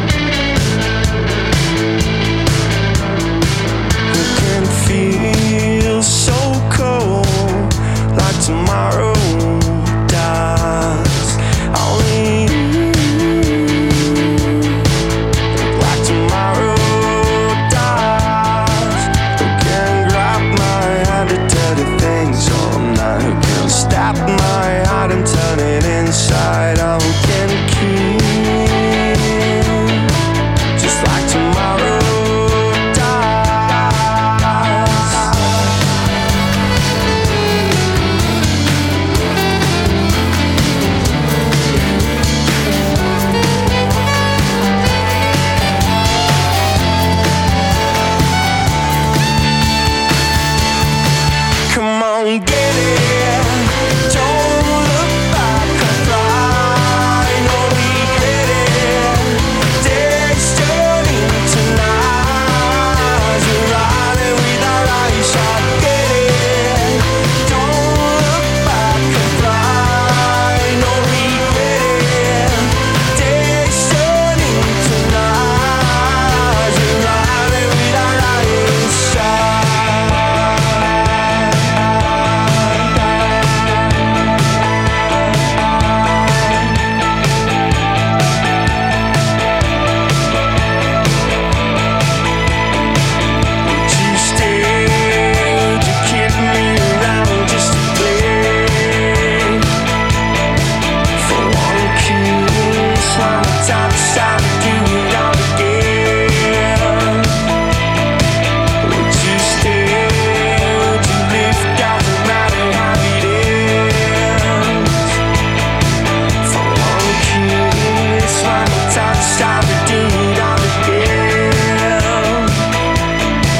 You can feel so cold, like tomorrow dies. Only you look like tomorrow dies. Who can grab my hand and turn the things all night? Who can stab my heart and turn it inside? out? Who can keep? just like tomorrow dies. Come on, get it. Don't look back or fly. No regretting. Destiny tonight. We're riding with our eyes shut. Get it. Don't look back or fly. No regretting. Destiny tonight. We're riding with our eyes shut. you stayed, you kept me around just to play for one kiss. One time, time to do it all again. Would you stay? Would you live? Doesn't matter how it ends. For one kiss, one time, time to do it all again.